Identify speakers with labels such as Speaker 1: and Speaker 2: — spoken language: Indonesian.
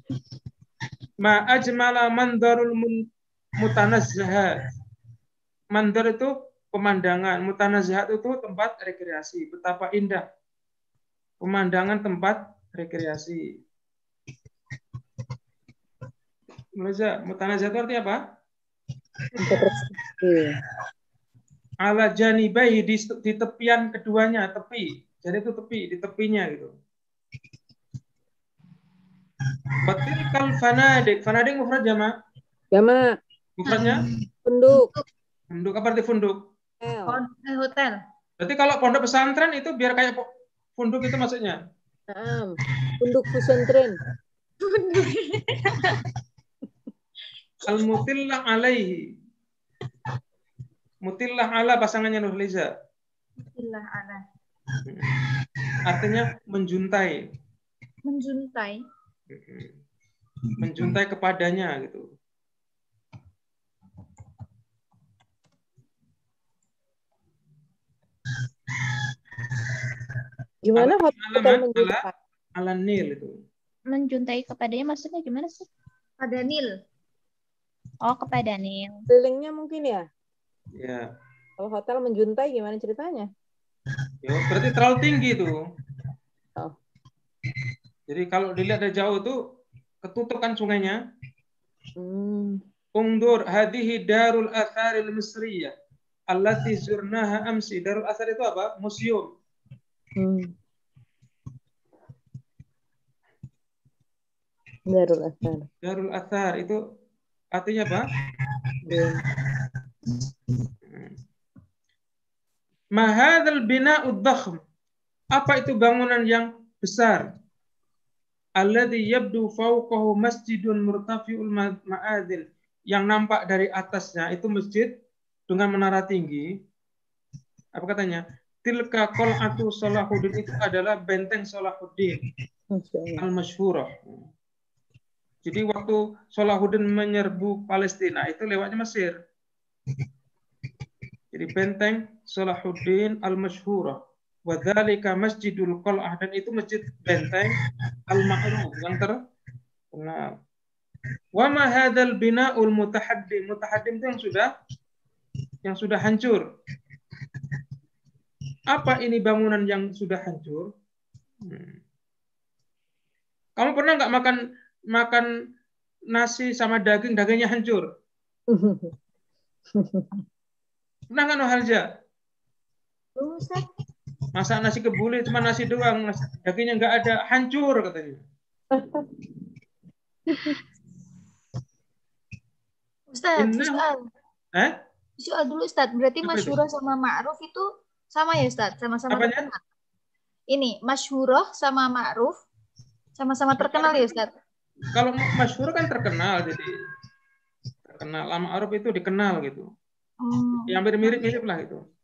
Speaker 1: Ma ajmala mandarul mutanazzahat. Mandar itu pemandangan, mutanazzahat itu tempat rekreasi. Betapa indah pemandangan tempat rekreasi. Mulza, mutanazzahat itu artinya apa? Ala janibai di, di tepian keduanya, tepi. Jadi itu tepi, di tepinya gitu. Batilkal fanadik. Fanadik mufrad jama.
Speaker 2: Jama.
Speaker 1: Mufradnya?
Speaker 2: Penduk.
Speaker 1: Funduk. Apa arti funduk?
Speaker 2: L.
Speaker 3: Pon- eh, hotel.
Speaker 1: Berarti kalau pondok pesantren itu biar kayak funduk itu maksudnya.
Speaker 2: Naam. Penduk pesantren.
Speaker 1: Al mutillah alaihi. Mutillah ala pasangannya Nurliza.
Speaker 3: Bismillah ana.
Speaker 1: Artinya menjuntai.
Speaker 3: Menjuntai.
Speaker 1: Menjuntai kepadanya gitu.
Speaker 2: Gimana
Speaker 1: Ala-
Speaker 2: hotel
Speaker 1: ala-
Speaker 2: menjuntai?
Speaker 1: Ala Nil itu.
Speaker 4: Menjuntai kepadanya maksudnya gimana sih?
Speaker 3: Pada Nil.
Speaker 4: Oh, kepada Nil.
Speaker 2: Kelilingnya mungkin ya.
Speaker 1: Ya.
Speaker 2: Kalau hotel menjuntai gimana ceritanya?
Speaker 1: Ya, berarti terlalu tinggi itu.
Speaker 2: Oh.
Speaker 1: Jadi kalau dilihat dari jauh tuh ketutup kan sungainya.
Speaker 2: Hmm.
Speaker 1: Ungdur hadihi darul atharil misriyah allati zurnaha amsi. Darul athar itu apa? Museum.
Speaker 2: Hmm. Darul Asar.
Speaker 1: Darul athar itu artinya apa?
Speaker 2: Iya.
Speaker 1: Mahadal bina'ud dakhm. Apa itu bangunan yang besar? Alladhi yabdu fawqahu masjidun murtafi'ul ma- ma'adil. Yang nampak dari atasnya itu masjid dengan menara tinggi. Apa katanya? Tilka qal'atu Salahuddin itu adalah benteng Salahuddin al-masyhurah. Jadi waktu Salahuddin menyerbu Palestina itu lewatnya Mesir. Jadi benteng Salahuddin al-masyhurah. Wadzalika Masjidul Qal'ah dan itu masjid benteng al-ma'ruf yang terkenal. Wa ma bina'ul mutahaddim. Mutahaddim itu yang sudah yang sudah hancur. Apa ini bangunan yang sudah hancur? Hmm. Kamu pernah nggak makan makan nasi sama daging, dagingnya hancur? Pernah Nohalja?
Speaker 3: Belum Ustaz.
Speaker 1: Masak nasi kebuli cuma nasi doang, dagingnya nggak ada, hancur katanya.
Speaker 3: Ustaz,
Speaker 1: Inna-
Speaker 3: soal.
Speaker 1: Eh?
Speaker 3: Soal dulu Ustaz. Berarti
Speaker 1: Apa itu?
Speaker 3: masyurah sama ma'ruf itu sama ya Ustaz? Sama-sama terkenal. Ini masyurah sama ma'ruf sama-sama terkenal ya Ustaz?
Speaker 1: Kalau masyhur kan terkenal jadi terkenal. Lama Arab itu dikenal gitu.
Speaker 3: Hmm.
Speaker 1: Ya hampir mirip-mirip lah gitu.